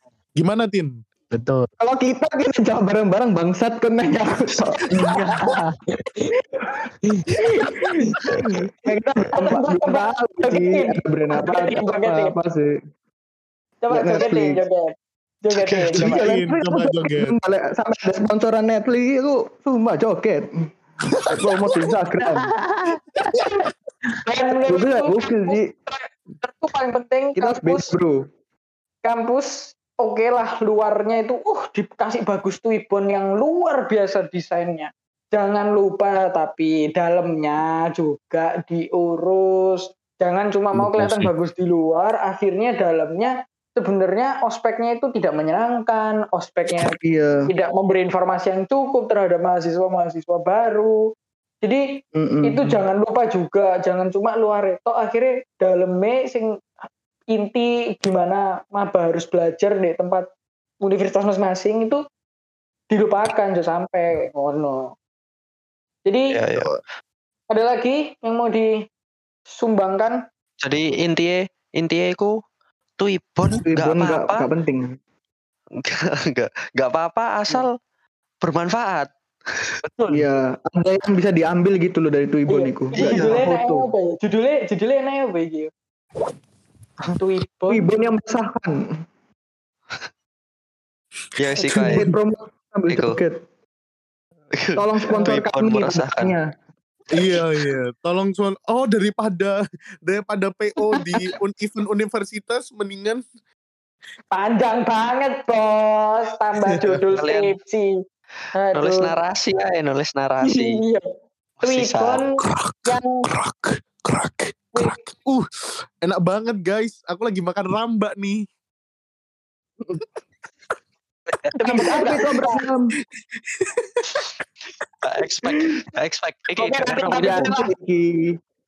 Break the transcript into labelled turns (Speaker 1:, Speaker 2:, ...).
Speaker 1: Gimana Tin?
Speaker 2: Betul.
Speaker 3: Kalau kita kita jawab bareng-bareng bangsat kena ya. kita belum tahu sih ada brand apa apa, sih.
Speaker 4: Coba joget. Jogetin,
Speaker 5: Joget.
Speaker 4: coba.
Speaker 1: Joget. Joget.
Speaker 3: balik sampai ada sponsoran Netflix itu sumpah joget. Promote di Instagram.
Speaker 4: Menurutku
Speaker 3: gokil sih.
Speaker 4: itu paling penting
Speaker 3: Kita
Speaker 4: kampus
Speaker 3: base bro.
Speaker 4: kampus oke lah luarnya itu uh dikasih bagus tuibon yang luar biasa desainnya jangan lupa tapi dalamnya juga diurus jangan cuma mau kelihatan
Speaker 1: sih.
Speaker 4: bagus di luar akhirnya dalamnya sebenarnya ospeknya itu tidak menyenangkan ospeknya
Speaker 3: Iya.
Speaker 4: tidak memberi informasi yang cukup terhadap mahasiswa-mahasiswa baru jadi
Speaker 3: Mm-mm.
Speaker 4: itu jangan lupa juga jangan cuma luar itu akhirnya dalamnya sing inti gimana maba harus belajar di tempat universitas masing-masing itu dilupakan jo sampai ngono. Jadi
Speaker 5: ya ya
Speaker 4: ada lagi yang mau disumbangkan?
Speaker 5: Jadi intinya intinya itu tuibon nggak apa-apa.
Speaker 3: nggak penting.
Speaker 5: nggak nggak nggak apa-apa asal bermanfaat.
Speaker 3: Iya, ada yang bisa diambil gitu loh dari Tuibon
Speaker 4: Iya.
Speaker 3: itu.
Speaker 4: Iya,
Speaker 3: Nggak
Speaker 4: judulnya enak apa ya? judulnya judulnya enak apa iki Tuibon
Speaker 3: Tuibon yang meresahkan.
Speaker 5: ya sih kayak
Speaker 3: promote Sambil
Speaker 5: Iku.
Speaker 3: joget. Tolong sponsor kami.
Speaker 5: meresahkan.
Speaker 3: namanya.
Speaker 1: Iya iya, tolong cuman oh daripada daripada PO di un- event universitas mendingan
Speaker 4: Panjang banget bos, tambah judul
Speaker 5: Kalian-
Speaker 4: skripsi.
Speaker 5: Nulis narasi ya, nulis narasi.
Speaker 4: Iya. Tweetbon yang
Speaker 1: krak krak krak. Uh, enak banget guys. Aku lagi makan ramba nih.
Speaker 3: Itu Abraham?
Speaker 5: Expect, expect.
Speaker 4: Oke.